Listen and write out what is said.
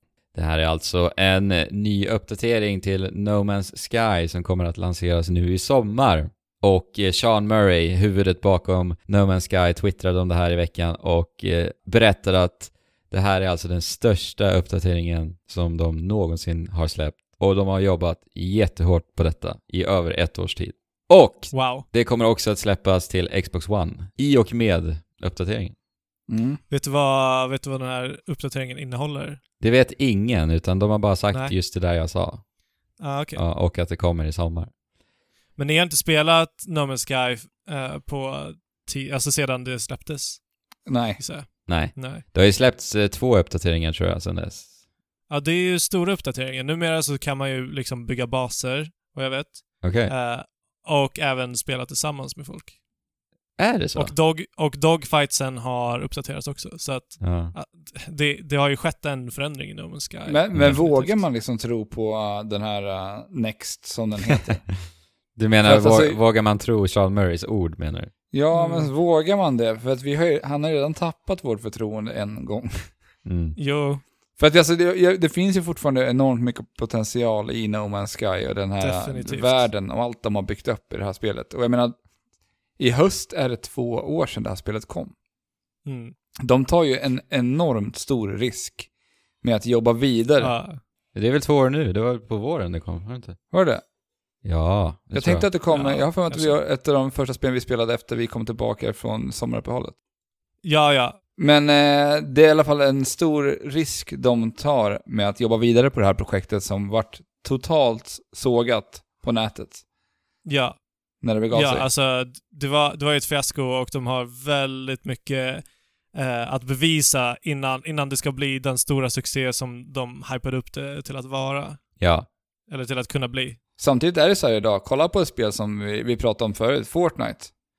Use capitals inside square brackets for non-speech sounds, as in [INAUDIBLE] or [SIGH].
Det här är alltså en ny uppdatering till No Man's Sky som kommer att lanseras nu i sommar. Och eh, Sean Murray, huvudet bakom No Man's Sky, twittrade om det här i veckan och eh, berättade att det här är alltså den största uppdateringen som de någonsin har släppt. Och de har jobbat jättehårt på detta i över ett års tid. Och Wow. det kommer också att släppas till Xbox One i och med uppdateringen. Mm. Vet du vad, vet du vad den här uppdateringen innehåller? Det vet ingen, utan de har bara sagt Nej. just det där jag sa. Ah, okej. Ja, och att det kommer i sommar. Men ni har inte spelat No Man's Sky eh, på ti- alltså sedan det släpptes, Nej. gissar jag. Nej. Nej. Det har ju släppts eh, två uppdateringar tror jag sedan dess. Ja, det är ju stora uppdateringar. Numera så kan man ju liksom bygga baser, vad jag vet. Okej. Eh, och även spela tillsammans med folk. Är det så? Och, dog, och dogfightsen har uppdaterats också, så att ja. det, det har ju skett en förändring i No Man's Sky. Men, men Definitivt. vågar man liksom tro på uh, den här uh, Next som den heter? Du menar, För att alltså- vå- vågar man tro Sean Murrays ord menar du? Ja, Mm. men vågar man det? För att vi har, ju- han har ju redan tappat vårt förtroende en gång. [LAUGHS] Mm. Jo, För att alltså, det, jag- det finns ju fortfarande enormt mycket potential i No Man's Sky och den här Definitivt. världen och allt de har byggt upp i det här spelet. Och jag menar, i höst är det två år sedan det här spelet kom. mm. De tar ju en enormt stor risk med att jobba vidare. ja. Det är väl två år nu? Det var på våren det kom, var det inte? Var det? Ja, det Jag tror tänkte att det kom, Ja, jag har för mig att vi kanske. har ett av de första spelen vi spelade efter vi kom tillbaka från sommaruppehållet. ja, ja. Men eh, det är i alla fall en stor risk de tar med att jobba vidare på det här projektet som vart totalt sågat på nätet ja. när det begav Ja, sig. alltså det var, det var ju ett fiasko och de har väldigt mycket eh, att bevisa innan, innan det ska bli den stora succé som de hypade upp det till att vara. Ja. Eller till att kunna bli. Samtidigt är det så här idag, kolla på ett spel som vi, vi pratade om förut, Fortnite.